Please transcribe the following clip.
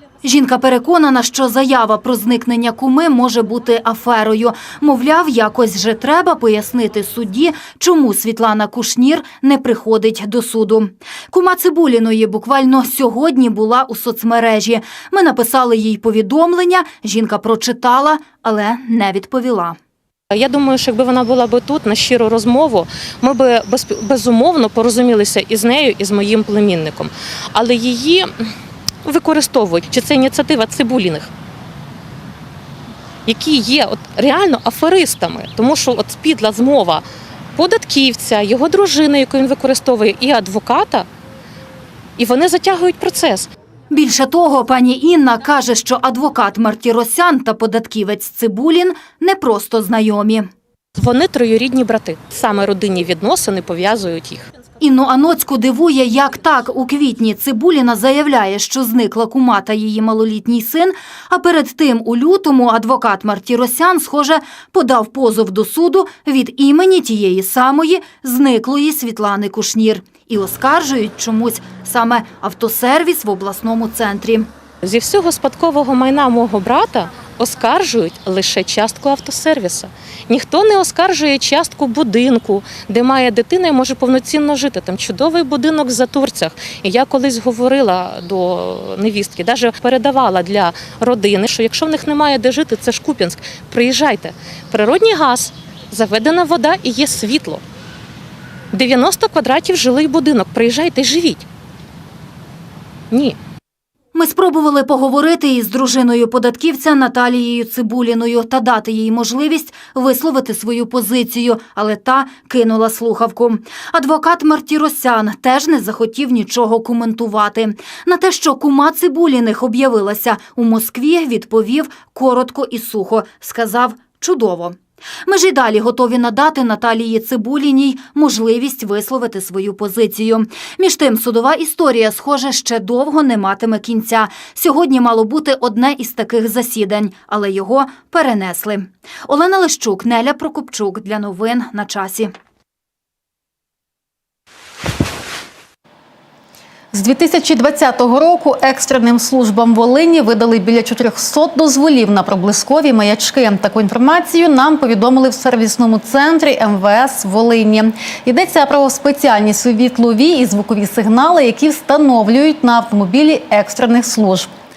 Жінка переконана, що заява про зникнення куми може бути аферою. Мовляв, якось же треба пояснити судді, чому Світлана Кушнір не приходить до суду. Кума Цибуліної буквально сьогодні була у соцмережі. Ми написали їй повідомлення, жінка прочитала, але не відповіла. Я думаю, що якби вона була би тут на щиру розмову, ми без, безумовно порозумілися із нею і з моїм племінником. Але її використовують, чи це ініціатива Цибуліних, які є от реально аферистами, тому що от підла змова податківця, його дружини, яку він використовує, і адвоката, і вони затягують процес. Більше того, пані Інна каже, що адвокат Мартіросян та податківець Цибулін не просто знайомі. Вони троюрідні брати. Саме родинні відносини пов'язують їх. Інну Аноцьку дивує, як так у квітні Цибуліна заявляє, що зникла кума та її малолітній син, а перед тим у лютому адвокат Мартіросян, схоже, подав позов до суду від імені тієї самої зниклої Світлани Кушнір. І оскаржують чомусь саме автосервіс в обласному центрі. Зі всього спадкового майна мого брата оскаржують лише частку автосервіса. Ніхто не оскаржує частку будинку, де має дитина і може повноцінно жити. Там чудовий будинок в Затурцях. І я колись говорила до невістки, навіть передавала для родини, що якщо в них немає де жити, це ж Куп'янськ. Приїжджайте. Природній газ, заведена вода і є світло. 90 квадратів жилий будинок. Приїжджайте живіть. Ні. Ми спробували поговорити із дружиною податківця Наталією Цибуліною та дати їй можливість висловити свою позицію, але та кинула слухавку. Адвокат Мартіросян теж не захотів нічого коментувати. На те, що кума Цибуліних об'явилася у Москві, відповів коротко і сухо. Сказав чудово. Ми ж і далі готові надати Наталії Цибуліній можливість висловити свою позицію. Між тим, судова історія, схоже, ще довго не матиме кінця. Сьогодні мало бути одне із таких засідань, але його перенесли. Олена Лещук, Неля Прокопчук для новин на часі. З 2020 року екстреним службам Волині видали біля 400 дозволів на проблискові маячки. Таку інформацію нам повідомили в сервісному центрі МВС Волині. Йдеться про спеціальні світлові і звукові сигнали, які встановлюють на автомобілі екстрених служб.